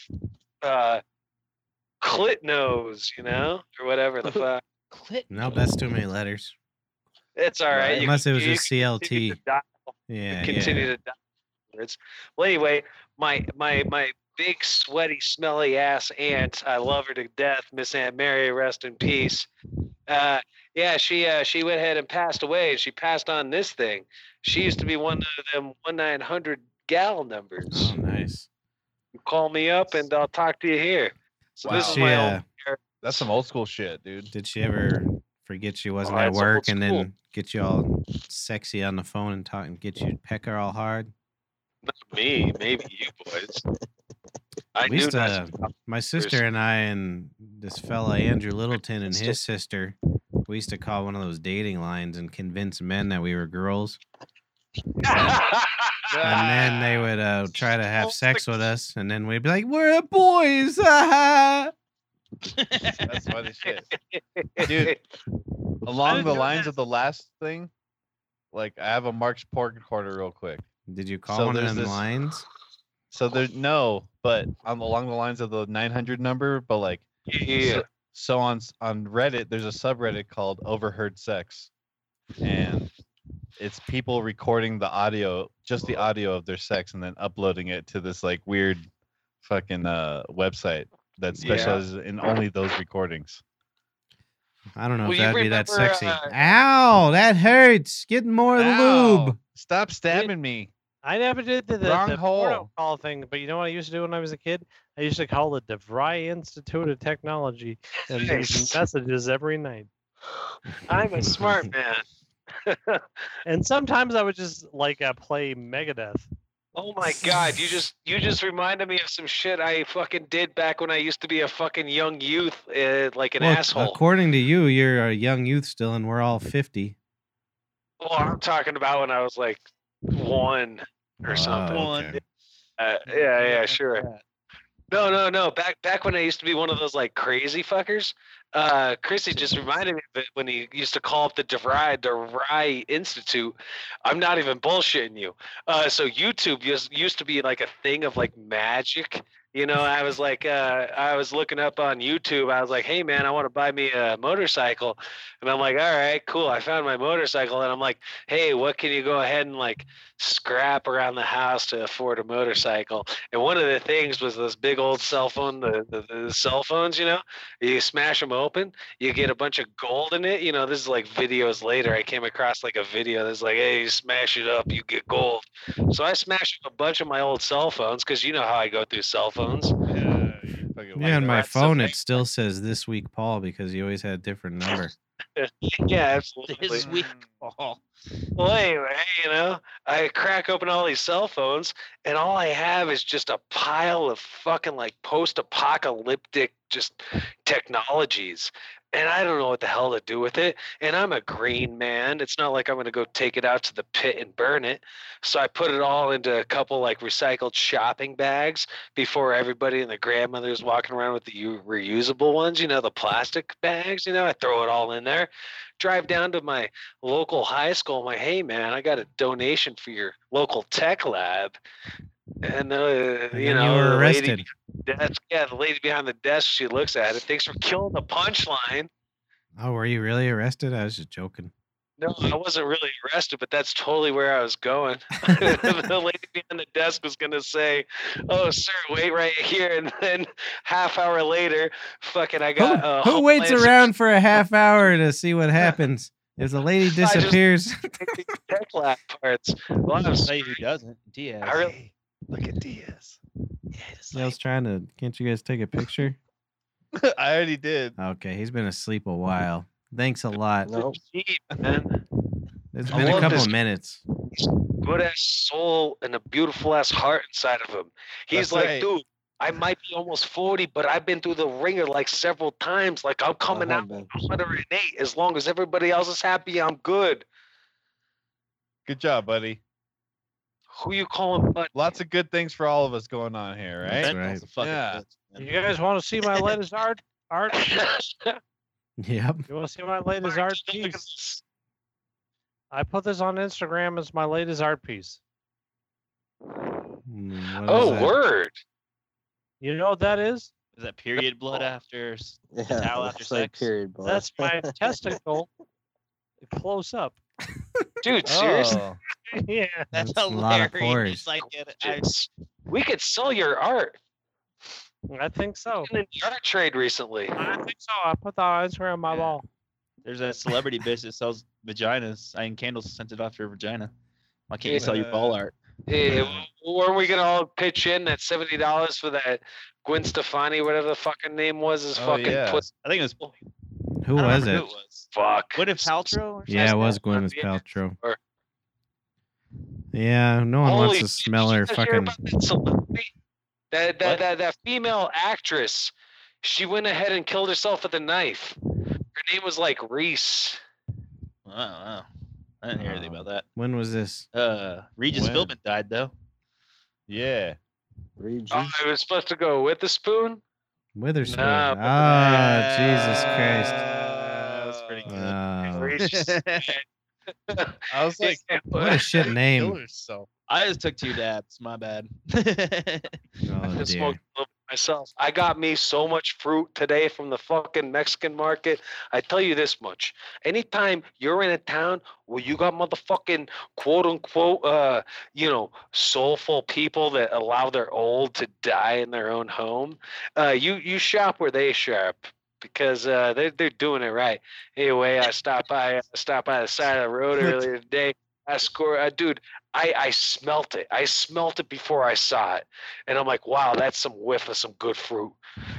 uh clit nose you know or whatever the fuck. Clit. nope, that's too many letters. It's all right. you Unless it can- was you just can continue CLT. to die Yeah, continue yeah. to die afterwards. Well, anyway, my my my big sweaty smelly ass aunt, I love her to death, Miss Aunt Mary, rest in peace. Uh, yeah, she uh, she went ahead and passed away, and she passed on this thing. She used to be one of them one nine hundred gal numbers. Oh, nice. You call me up, and I'll talk to you here. So Did this is she, my uh, old, That's some old school shit, dude. did she ever forget she wasn't Oh, at that's old work and school. then get you all sexy on the phone and talk and get you to peck her all hard? me, maybe you boys. I At knew least not uh, my sister and I and this fella Andrew Littleton and his sister, we used to call one of those dating lines and convince men that we were girls, to- uh, and then they would uh, try to Oh, have sex with us, and then we'd be like, "We're boys!" ah-ha." That's funny shit. Dude, Along didn't the know lines that. of the last thing, like I have a Mark's pork quarter real quick. Did you call So one of there's them this- lines? So there's no, but on along the lines of the 900 number, but like yeah. so on s- on Reddit, there's a subreddit called Overheard Sex, and it's people recording the audio, just the audio of their sex, and then uploading it to this like weird fucking uh, website that Yeah. specializes in only those recordings. I don't know Well, if you that'd be that remember, sexy. uh, Ow, that hurts. Getting more lube. Ow, Stop stabbing me. I never did the, the, Wrong the porno hole. call thing, but you know what I used to do when I was a kid? I used to call the DeVry Institute of Technology and leave Nice. messages every night. I'm a smart man. And sometimes I would just like uh, play Megadeth. Oh my god, you just you just reminded me of some shit I fucking did back when I used to be a fucking young youth, uh, like an Well, asshole. According to you, you're a young youth still, and we're all fifty. Well, Oh, I'm talking about when I was like one or Oh, something. okay. One. Uh, yeah, yeah, sure. No, no, no. Back back when I used to be one of those like crazy fuckers, uh, Chrissy just reminded me of it when he used to call up the DeVry, DeVry Institute. I'm not even bullshitting you. Uh, so YouTube used, used to be like a thing of like magic. You know, I was like, uh, I was looking up on YouTube. I was like, hey man, I want to buy me a motorcycle, and I'm like, all right, cool. I found my motorcycle, and I'm like, hey, what can you go ahead and like scrap around the house to afford a motorcycle? And one of the things was this big old cell phone, the, the, the cell phones, you know, you smash them open, you get a bunch of gold in it. You know, this is like videos later. I came across like a video that's like, hey, you smash it up, you get gold. So I smashed up a bunch of my old cell phones because you know how I go through cell phones. Yeah, you fucking Yeah, on my that's phone something. it still says this week Paul because you always had a different number. yeah, absolutely. This week, Paul. Well, anyway, you know, I crack open all these cell phones, and all I have is just a pile of fucking like post-apocalyptic just technologies, and I don't know what the hell to do with it. And I'm a green man; it's not like I'm gonna go take it out to the pit and burn it. So I put it all into a couple like recycled shopping bags before everybody and the grandmother's walking around with the u- reusable ones, you know, the plastic bags. You know, I throw it all in there. Drive down to my local high school. I'm like, hey man, I got a donation for your local tech lab. And uh, And you then know, you were the arrested. lady desk, yeah, the lady behind the desk, she looks at it. Thanks for killing the punchline. Oh, were you really arrested? I was just joking. No, I wasn't really arrested, but that's totally where I was going. the lady behind the desk was gonna say, "Oh, sir, wait right here," and then half hour later, fucking, I Who, got. uh, who waits Homeland around for a half hour to see what happens? If the lady just- disappears, Security Tech lab parts. Well, I'm Say sorry, who doesn't? Diaz. I really Look at Diaz. I was trying to. Can't you guys take a picture? I already did. Okay, he's been asleep a while. Thanks a lot. No. cheat, man. It's I been a love couple this- of minutes. good ass soul and a beautiful ass heart inside of him. He's That's like, right. dude, I might be almost 40, but I've been through the ringer like several times. Like, I'm coming Uh-huh. out 108. As long as everybody else is happy, I'm good. Good job, buddy. Who you calling bud? Lots of good things for all of us going on here, right? That's That's right. a fucking Yeah. bitch, man. You guys want to see my latest art? Art? Yep. You want to see my latest art Just look at piece? this. I put this on Instagram as my latest art piece. Mm, what is Oh, that? word. You know what that is? Is that period blood after? s- Yeah, towel after it's like sex? period blood. That's my testicle close up. Dude, seriously? Oh, yeah. That's That's a lot hilarious. of pores. Like, it, I, Just- we could sell your art. I think so. In the art trade recently. I think so. I put the Instagram on my Yeah. wall. there's a celebrity bitch that sells vaginas. I mean, candles scented off your vagina. Why can't you sell your ball art? Yeah, w- weren't we gonna all pitch in that seventy dollars for that Gwen Stefani, whatever the fucking name was, is Oh, fucking yeah. puss- I think it was. Who I don't was remember it? Who was. fuck. Gwyneth Paltrow? Or Yeah, it something? was on Gwyneth the internet Paltrow. or- Yeah, no one Holy wants to shit, smell did you her guys hear fucking. about that celebrity? That that, What? that that female actress, she went ahead and killed herself with a knife. Her name was like Reese. Oh, wow. I didn't hear anything Oh. about that. When was this? Uh, Regis When? Philbin died though. yeah. Reed Oh, Juice. it was supposed to go with a spoon. Witherspoon. No, uh, but- Ah, Jesus Christ. Uh, That was pretty good. Wow. Reese just- I was like, What a shit kill name. herself. I just took two dabs. My bad. Oh, I smoked a dear. little bit myself. I got me so much fruit today from the fucking Mexican market. I tell you this much. Anytime you're in a town where you got motherfucking quote unquote uh, you know, soulful people that allow their old to die in their own home, uh you you shop where they shop. Because uh, they're they're doing it right. Anyway, I stopped by I stopped by the side of the road earlier today. I score, uh, dude. I I smelt it. I smelt it before I saw it and I'm like, wow, that's some whiff of some good fruit.